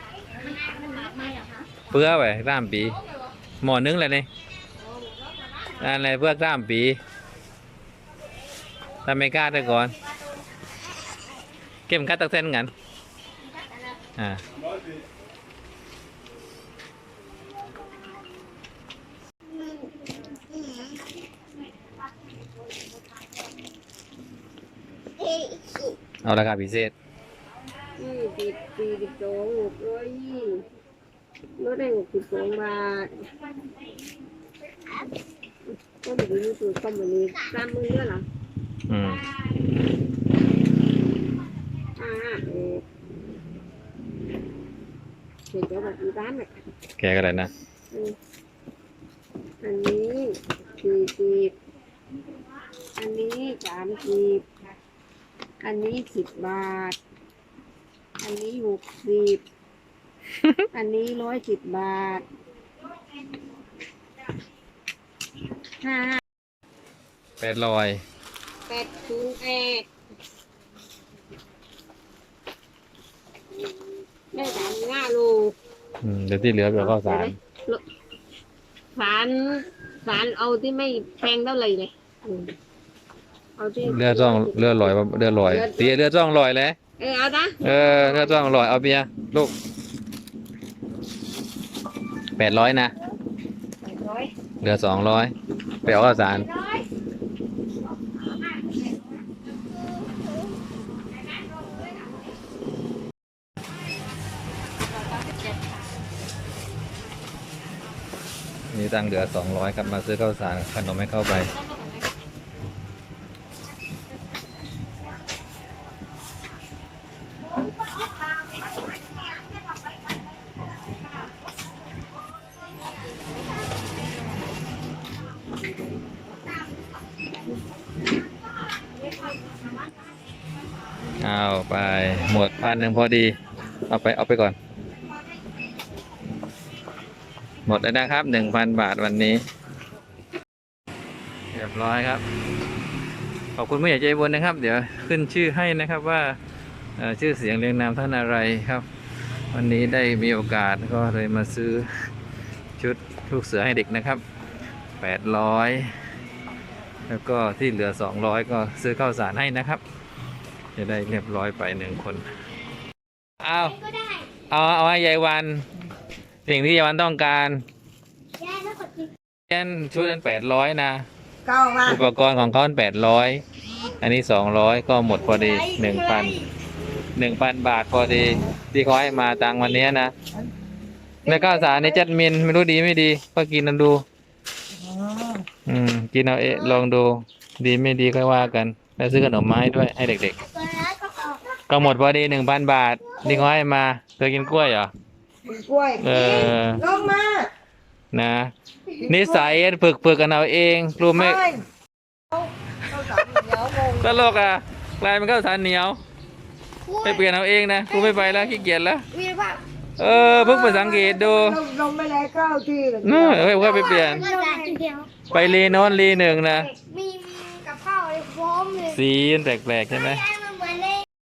เพื่อไว้สามปีหมอนึ่งเลยนี่อะไรเพื่อสามปีทำไม่กล้าได้ก่อน เก็บคัดตักเส้นกันอ่า เอาราคาพิเศษยี่สิบสี่สิบสองหกร้อยยี่ลดได้หกสิบสองบาทก็เดี๋ยวนี้ตัวคอมมันนี้สามหมื่นเนี่ยเหรออืมอ่าเออเดี๋ยวจะแบบอีร้านเนี่ยแกก็ได้นะอืมอันนี้สี่สิบอันนี้สามสิบ อันนี้สิบบาท อันนี้หกสิบ อันนี้ร้อยสิบบาทห้าแปดร้อยแปดศูนย์เอ็ดได้สามห้าโลอืมเดี๋ยวที่เหลือเดี๋ยวก็สารสารสารเอาที่ไม่แพงเท่าไหร่เลยอืม เอาที่เรือจ้องเรือลอยเรือลอยตีเรือจ้องลอยเลยเออเอานะเออเรือจ้องลอยเอาเบียร์ลูกแปดร้อยนะแปดร้อยเหลือสองร้อยไปเอาข้าวสารนี่ตังค์เหลือสองร้อยครับมาซื้อข้าวสารขนมให้เข้าไป เอาไปหมดพันหนึ่งพอดี เอาไปเอาไปก่อน หมดแล้วนะครับหนึ่งพันบาทวันนี้ เรียบร้อยครับ ขอบคุณผู้ใหญ่ใจบุญนะครับ เดี๋ยวขึ้นชื่อให้นะครับว่าชื่อเสียงเรียงนามท่านอะไรครับ วันนี้ได้มีโอกาสก็เลยมาซื้อชุดลูกเสือให้เด็กนะครับแปดร้อย แล้วก็ที่เหลือสองร้อยก็ซื้อข้าวสารให้นะครับ จะได้เรียบร้อยไปหนึ่งคนเอาเอาเอาให้ยายวัน สิ่งที่ยายวันต้องการเช่นชุดนั้นแปดร้อยนะเก้ามาอุปกรณ์ของเขาแปดร้อยอันนี้สองร้อยก็หมดพอดีหนึ่งพันหนึ่งพันบาทพอดี ที่เขาให้มาตังค์วันนี้นะ แล้วก็สารในจัดมินไม่รู้ดีไม่ดี ก็กินกันดูอ๋อ อืม กินเอาเอะลองดู ดีไม่ดีค่อยว่ากัน แล้วซื้อขนมมาให้ด้วยให้เด็กๆก็หมดพอดีหนึ่งพันบาทที่เขาให้มาเธอกินกล้วยเหรอกินกล้วยเออ ลงมานะ นิสัยฝึกฝึกกันเอาเองครูไม่เอาข้าวสารเหนียวงงตลกอะกลายเป็นข้าวสารเหนียว ไปเปลี่ยนเอาเองนะครูไม่ไปแล้วขี้เกียจแล้วมีว่าเออเพิ่งไปสังเกตดูลงลงไปแล้วเก้าที่เลยเนอะเฮ้ยว่าไปเปลี่ยน ภาษาเดียว ไปรีโนอนรีหนึ่งนะมีกับข้าวเลยพร้อมเลยสีมันแปลกๆใช่ไหมแค่มันเหมือนเล